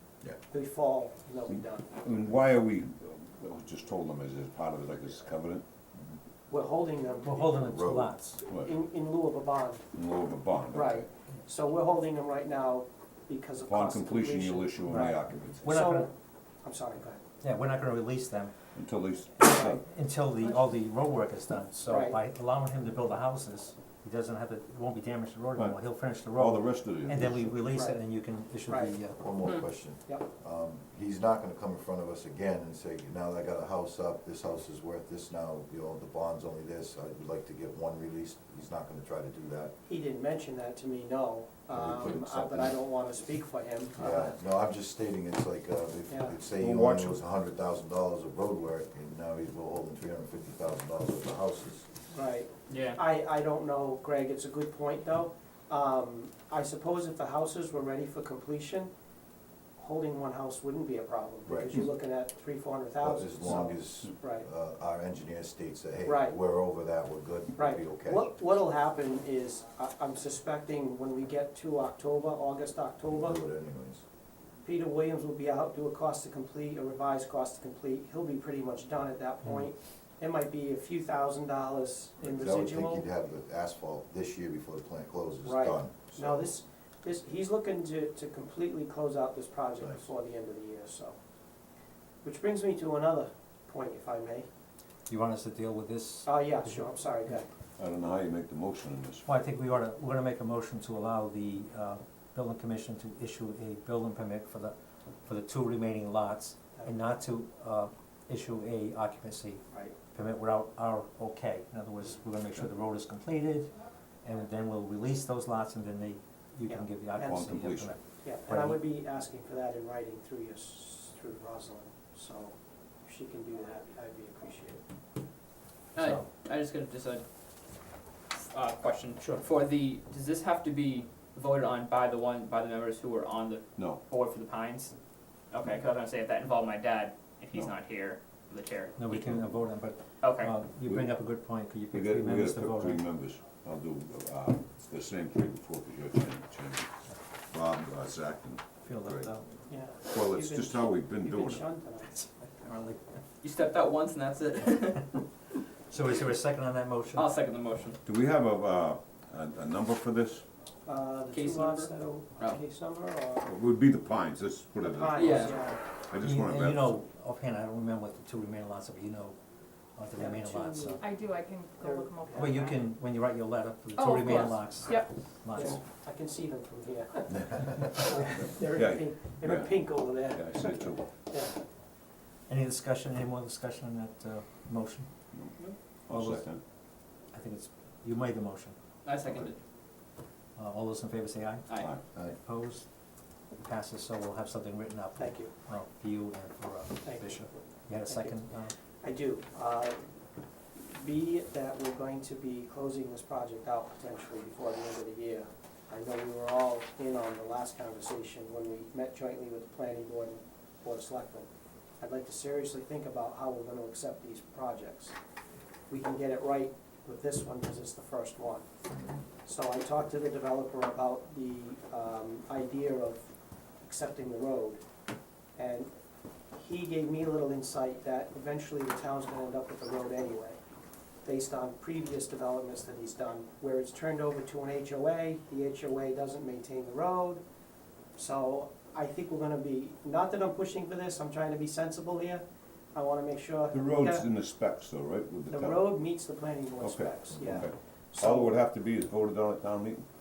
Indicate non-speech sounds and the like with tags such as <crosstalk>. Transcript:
Yeah. they fall, and they'll be done. I mean, why are we, I was just told them as, as part of it, like this covenant, We're holding them We're holding them to Road. lots. what, in in, in lieu of a bond, lieu of a bond? okay. right. So we're holding them right now because of Upon cost of completion, you'll completion. issue an Right. occupancy We're not So- gonna, I'm sorry, go ahead. yeah, we're not gonna release them until they, s- until the, all the road work is done. So Right. by allowing him to build the houses, he doesn't have to, it won't be damaged to the road Right. anymore, he'll finish the all the road. rest of it. And then we release Right. it and you can issue the, Right. uh, one more question. Yep. Um, he's not gonna come in front of us again and say, now that I got a house up, this house is worth this now, you know, the bond's only this, I would like to get one released, he's not gonna try to do that. He didn't mention that to me, no, Well, we put um, it uh, but something- I don't wanna speak for him. Yeah, no, I'm just stating, it's like, uh, Yeah. if, if say We'll you watch own was a hundred thousand dollars of road work, and now he's, we're holding three hundred and fifty thousand dollars of the houses. Right. Yeah. I, I don't know, Greg, it's a good point, though. Um, I suppose if the houses were ready for completion, holding one house wouldn't be a problem, because Right. you're looking at three, four hundred But thousand. as long as, Right, uh, our engineer states that, hey, Right. we're over that, we're good, we'll right. be okay. What, what'll happen is, I, I'm suspecting when we get to October, August, We'll October, do it anyways. Peter Williams will be out, do a cost to complete, a revised cost to complete, he'll be pretty much done at Hmm. that point. It might be a few thousand dollars in Because I would residual. think you'd have the asphalt this year before the plant closes, Right. done. so- No, this, this, he's looking to, to completely close out this project Nice. before the end of the year, so. Which brings me to another point, if I may. you want us to deal with this? Oh, Mm-hmm. yeah, sure, I'm sorry, go ahead. I don't know how you make the motion in this. Well, I think we ought to, we're gonna make a motion to allow the, uh, building commission to issue a building permit for the, for the two remaining lots and not to, uh, issue a occupancy Right, permit without our okay. In other words, we're gonna make sure the road is completed, and then we'll release those lots, and then they, you Yeah. can give the Upon occupancy permit. completion. yeah, and I Right. would be asking for that in writing through your, s- through Rosalind, so if she can do that, I'd be appreciated. I, So- I just got just a uh, question. Sure. For the does this have to be voted on by the one by the members who were on the No, board for the Pines? Okay, because I was gonna say if that involved my dad, if he's No. not here, the chair. No, we he can uh, vote on, but, Okay. uh, you We- bring up a good point, could you we pick got, three we members got to to pick vote three on? members. I'll do, uh, the same three before, because you're changing, changing. Bob, uh, Zach, and, Feel Great. left out. Yeah. well, You've it's been- just how we've been You've doing been it. shunned tonight. Apparently. you stepped out once and that's it. So is there a second on that motion? I'll second the motion. Do we have a, uh, a, a number for this? Uh, the two Case lots that number? are, No. case number or? It would be the pines, let's put it, Pines, I Yeah. just wanna. And you know, offhand, I don't remember what the two remaining lots are, but you know, uh, the Yeah, remaining two- lots, so. I do, I can go look them up. Well, you can, when you write your letter, for the Oh, two of remaining course. lots. Yep. Lots. Yeah, I can see them from <laughs> here. <laughs> They're in Yeah, pink, they're in yeah. pink over Yeah, there, I said two. yeah. Any discussion, any more discussion on that, uh, motion? All I'll those- second. I think it's, you made the motion. I seconded. Uh, all those in favor say aye. Aye. Aye. Alright, Opposed? Passes, so we'll have something written up. Thank you, uh, For you and for uh, thank you. Bishop. You had a Thank you. second? uh, I do. Uh, Be that we're going to be closing this project out potentially before the end of the year. I know we were all in on the last conversation when we met jointly with the planning board and board of selectmen. I'd like to seriously think about how we're gonna accept these projects. We can get it right with this one because it's the first one. So I talked to the developer about the um, idea of accepting the road. And he gave me a little insight that eventually the town's gonna end up with the road anyway, based on previous developments that he's done, where it's turned over to an HOA, the HOA doesn't maintain the road. So I think we're gonna be, not that I'm pushing for this, I'm trying to be sensible here, I wanna make sure. The road's in the specs though, right, with the The town? road meets the planning board Okay, specs, yeah. okay. So- All it would have to be is voted on at town meeting,